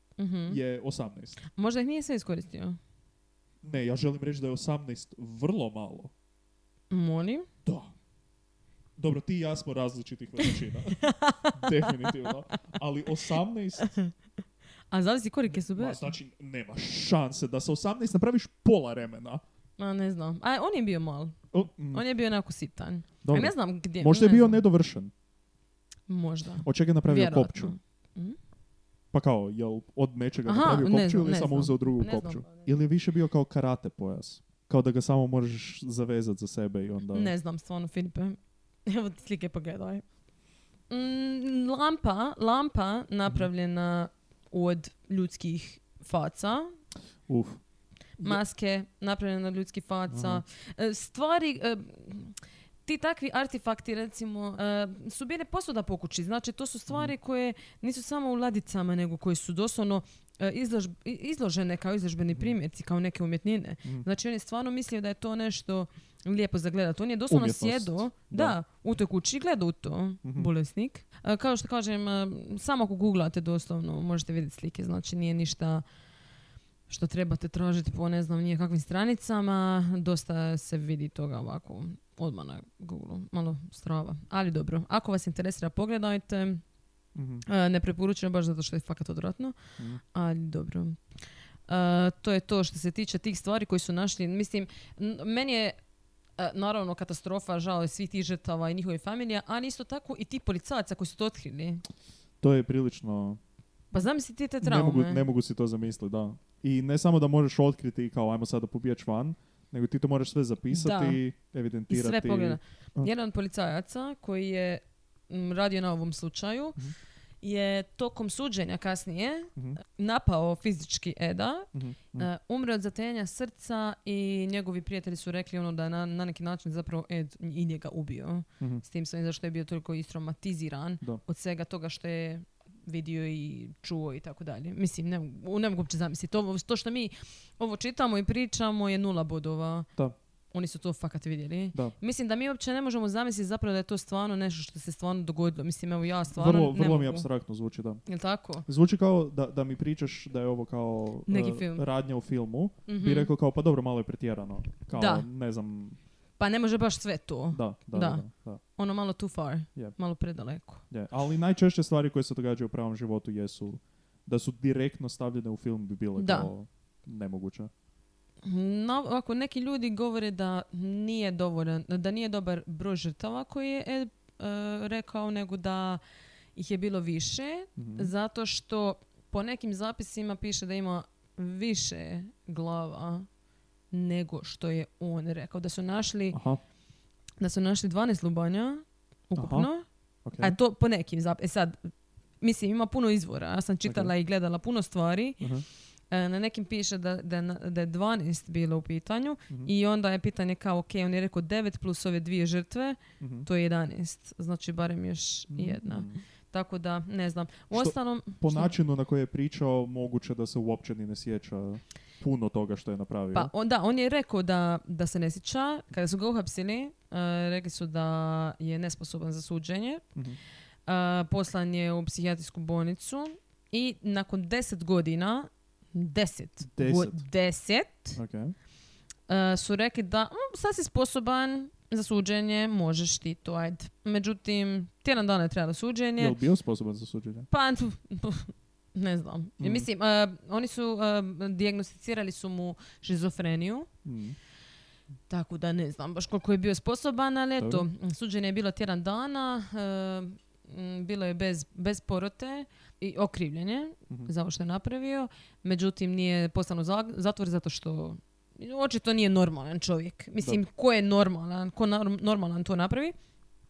je osamnaest. Mhm. Možda ih nije sve iskoristio. Ne, ja želim reći da je osamnaest vrlo malo. Molim? Da. Dobro, ti i ja smo različitih veličina. Definitivno. Ali 18, A zavisi kolike su ma, bile. znači nema šanse da sa 18 napraviš pola remena. Ma ne znam. A on je bio mal. O, mm, On je bio onako sitan. dobro. A ne znam gdje. Možda je ne bio znam. nedovršen. Možda. Od čega je napravio Vjerojatno. kopču? Mhm. Pa kao, jel od nečega Aha, napravio ne kopču znam, ili ne je samo znam. uzeo drugu Ne znam, kopču? pa ne znam. Ili je više bio kao karate pojas? Kao da ga samo možeš zavezati za sebe i onda... Ne znam stvarno, Filipe. Evo ti slike pogledaj. Mm, lampa, lampa Mhm. napravljena od ljudskih faca. Uf. Maske napravljene od ljudskih faca. Aha. E, Stvari... e, ti takvi artefakti recimo e, su bile posuda po kući. Znači to su stvari koje nisu samo u ladicama nego koje su doslovno e, izlož- i- izložene kao izložbeni primjerci, kao neke umjetnine. Mhm. Znači on je stvarno mislio da je to nešto lijepo za gledat. On je doslovno Umjetnost, sjedao da. da. u toj kući i gledao u to, Mhm. bolesnik. E, kao što kažem, e, samo ako googlate doslovno možete vidjeti slike, znači nije ništa što trebate tražiti po ne znam nije kakvim stranicama, dosta se vidi toga ovako odmah na Google, malo strava. Ali dobro, ako vas interesira pogledajte, E, Mhm. ne preporučujem baš zato što je fakat odvratno, Mhm. ali dobro. E, to je to što se tiče tih stvari koji su našli. Mislim, n- meni je e, naravno katastrofa, žao je svih tih žrtava i njihovih familija, ali isto tako i ti policajaca koji su to otkrili. To je prilično... Pa zamisli ti te Ne mogu, traume. ne mogu si to zamisliti, da. I ne samo da možeš otkriti kao ajmo sada pobjeć van, nego ti to moraš sve zapisati, I evidentirati. sve pogleda. A. Jedan od policajaca koji je m, radio na ovom slučaju Mhm. je tokom suđenja kasnije Mhm, napao fizički Eda, mhm, mhm. e, umre od zatenja srca i njegovi prijatelji su rekli ono da je na, na neki način zapravo Ed i njega ubio. Mhm. S tim svojim zašto je bio toliko istraumatiziran Da. od svega toga što je vidio i čuo i tako dalje. Mislim, ne, mogu- ne mogu uopće zamisliti. Ovo, to što mi ovo čitamo i pričamo je nula bodova. Da. Oni su to fakat vidjeli. Da. Mislim da mi uopće ne možemo zamisliti zapravo da je to stvarno nešto što se stvarno dogodilo. Mislim, evo ja stvarno vrlo ne vrlo mi mogu. abstraktno zvuči, da. Jel tako? Zvuči kao da, da mi pričaš da je ovo kao Neki eh, film. radnja u filmu. Mhm. Bi rekao kao, pa dobro, malo je pretjerano. Kao, Da. ne znam, Pa ne može baš sve to. da, da, da. Da. da, da, Ono malo too far. Je. Malo predaleko. je. Ali najčešće stvari koje se događaju u pravom životu jesu da su direktno stavljene u film bi bile Da. kao nemoguće. Na, ovako, neki ljudi govore da nije dovoljan, da nije dobar broj žrtava koji je Ed, e, rekao, nego da ih je bilo više, Mhm. zato što po nekim zapisima piše da ima više glava nego što je on rekao. Da su našli Aha, da su našli 12 lubanja ukupno, okej. a to po nekim zap... E sad, mislim, ima puno izvora. Ja sam čitala i gledala puno stvari. Aha. E, na nekim piše da, da, je na- da je 12 bilo u pitanju Mhm. i onda je pitanje kao, ok, on je rekao 9 plus ove dvije žrtve, Mhm. to je 11. Znači, barem još jedna. Mhm. Tako da, ne znam. U Što- ostalom, Po Šta? načinu na koji je pričao, moguće da se uopće ni ne sjeća puno toga što je napravio. pa on, da, on je rekao da, da se ne sjeća. Kada su ga uhapsili, e, rekli su da je nesposoban za suđenje. Mhm. A, poslan je u psihijatrijsku bolnicu i nakon 10 godina, 10, Deset. 10 Okej. a, E, su rekli da "Mm, sad si sposoban za suđenje, možeš ti to, ajde. Međutim, tjedan dana je trajalo suđenje. Je li bio sposoban za suđenje? Pa, tu- ne znam. Mhm. Mislim, a, oni su, a, dijagnosticirali su mu šizofreniju. Mhm. Tako da ne znam baš koliko je bio sposoban, ali eto, Dobro. suđenje je bilo tjedan dana, e, m, bilo je bez, bez porote i okrivljenje Mhm. za ovo što je napravio. Međutim, nije poslan u za- zatvor zato što očito nije normalan čovjek. Mislim, ko je normalan, ko norm- normalan to napravi?